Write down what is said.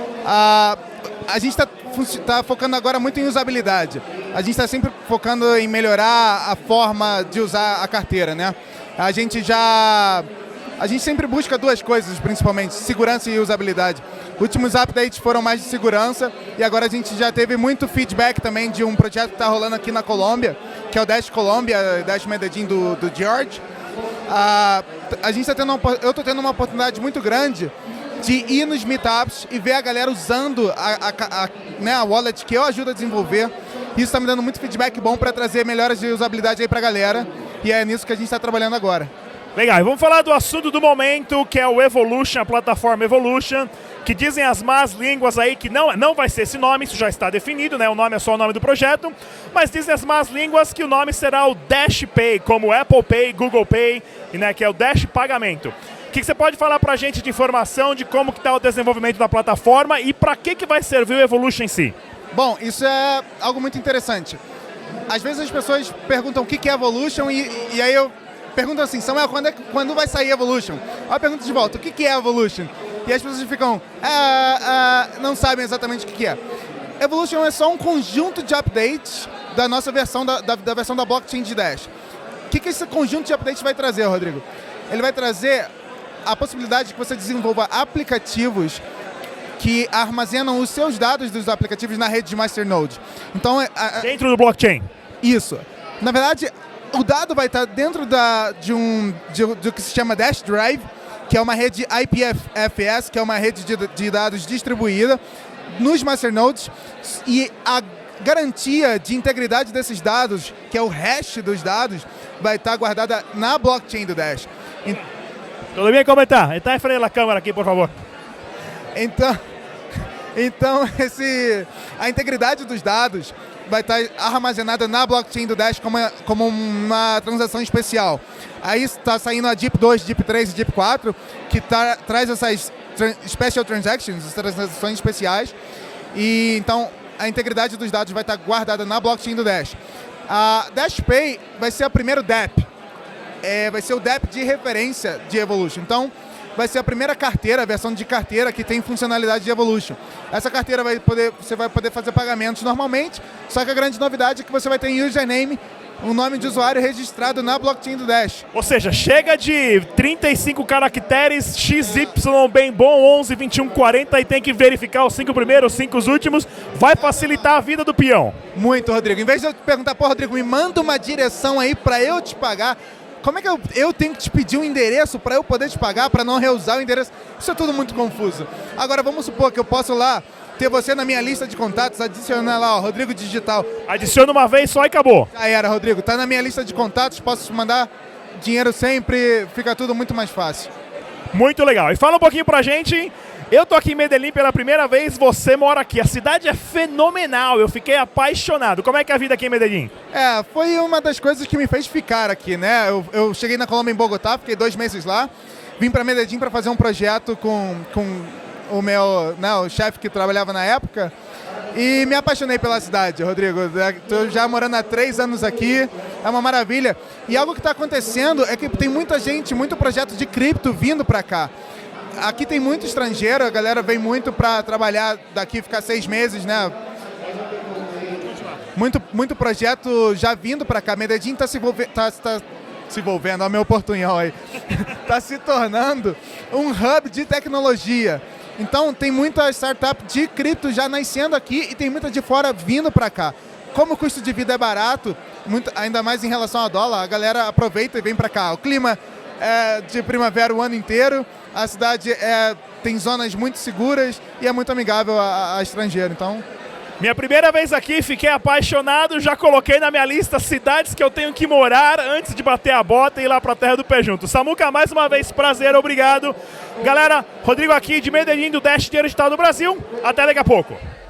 Ah, a gente está tá focando agora muito em usabilidade. A gente está sempre focando em melhorar a forma de usar a carteira, né? A gente já a gente sempre busca duas coisas, principalmente, segurança e usabilidade. Últimos updates foram mais de segurança e agora a gente já teve muito feedback também de um projeto que está rolando aqui na Colômbia, que é o Dash Colômbia, Dash Medellín do, do George. Ah, a gente tá tendo uma, eu estou tendo uma oportunidade muito grande de ir nos meetups e ver a galera usando a, a, a, né, a wallet que eu ajudo a desenvolver. Isso está me dando muito feedback bom para trazer melhoras de usabilidade aí para a galera e é nisso que a gente está trabalhando agora. Legal, vamos falar do assunto do momento, que é o Evolution, a plataforma Evolution, que dizem as más línguas aí que não, não vai ser esse nome, isso já está definido, né? O nome é só o nome do projeto, mas dizem as más línguas que o nome será o Dash Pay, como Apple Pay, Google Pay, né, que é o Dash Pagamento. O que, que você pode falar para a gente de informação de como está o desenvolvimento da plataforma e para que, que vai servir o Evolution em si? Bom, isso é algo muito interessante. Às vezes as pessoas perguntam o que é Evolution e, e aí eu perguntam assim, Samuel, quando, é, quando vai sair Evolution? Aí eu pergunto de volta, o que, que é Evolution? E as pessoas ficam, ah, ah, não sabem exatamente o que, que é. Evolution é só um conjunto de updates da nossa versão, da, da, da versão da blockchain de Dash. O que, que esse conjunto de updates vai trazer, Rodrigo? Ele vai trazer a possibilidade de que você desenvolva aplicativos que armazenam os seus dados dos aplicativos na rede de Masternode. Então, a, a, dentro do blockchain. Isso. Na verdade, o dado vai estar dentro da, de um de, do que se chama Dash Drive, que é uma rede IPFS, que é uma rede de, de dados distribuída nos masternodes e a garantia de integridade desses dados, que é o hash dos dados, vai estar guardada na blockchain do Dash. Tudo bem comentar? Está em frente à câmera aqui, por favor. Então, então esse, a integridade dos dados vai estar armazenada na blockchain do Dash como, como uma transação especial. Aí está saindo a DIP 2, DIP 3 e DIP 4, que tá, traz essas special transactions, transações especiais. E então a integridade dos dados vai estar guardada na blockchain do Dash. A Dash Pay vai ser o primeiro DApp. É, vai ser o DApp de referência de Evolution. Então, vai ser a primeira carteira, a versão de carteira que tem funcionalidade de Evolution. Essa carteira vai poder, você vai poder fazer pagamentos normalmente, só que a grande novidade é que você vai ter username, um nome de usuário registrado na blockchain do Dash. Ou seja, chega de 35 caracteres, XY bem bom, 11, 21, 40 e tem que verificar os cinco primeiros, os cinco últimos, vai facilitar a vida do peão. Muito, Rodrigo. Em vez de eu te perguntar, pô, Rodrigo, me manda uma direção aí para eu te pagar, como é que eu, eu tenho que te pedir um endereço para eu poder te pagar, para não reusar o endereço? Isso é tudo muito confuso. Agora, vamos supor que eu posso lá ter você na minha lista de contatos, adicionar lá, ó, Rodrigo Digital. Adiciona uma vez só e acabou. Já era, Rodrigo. Tá na minha lista de contatos, posso te mandar dinheiro sempre, fica tudo muito mais fácil. Muito legal. E fala um pouquinho pra gente eu tô aqui em Medellín pela primeira vez, você mora aqui. A cidade é fenomenal, eu fiquei apaixonado. Como é que é a vida aqui em Medellín? É, foi uma das coisas que me fez ficar aqui, né? Eu, eu cheguei na Colômbia em Bogotá, fiquei dois meses lá. Vim para Medellín para fazer um projeto com, com o meu, né, o chefe que trabalhava na época. E me apaixonei pela cidade, Rodrigo. Estou já morando há três anos aqui, é uma maravilha. E algo que está acontecendo é que tem muita gente, muito projeto de cripto vindo para cá aqui tem muito estrangeiro, a galera vem muito para trabalhar daqui, ficar seis meses, né? Muito, muito projeto já vindo para cá. Medellín está se, tá, tá se envolvendo, olha meu portunhol aí. Está se tornando um hub de tecnologia. Então tem muita startup de cripto já nascendo aqui e tem muita de fora vindo para cá. Como o custo de vida é barato, muito, ainda mais em relação ao dólar, a galera aproveita e vem para cá. O clima é de primavera o ano inteiro. A cidade é, tem zonas muito seguras e é muito amigável a, a estrangeiro. Então, Minha primeira vez aqui, fiquei apaixonado, já coloquei na minha lista cidades que eu tenho que morar antes de bater a bota e ir lá pra terra do pé junto. Samuca, mais uma vez, prazer, obrigado. Galera, Rodrigo aqui de Medellín, do Dash Dinheiro Digital do Brasil. Até daqui a pouco.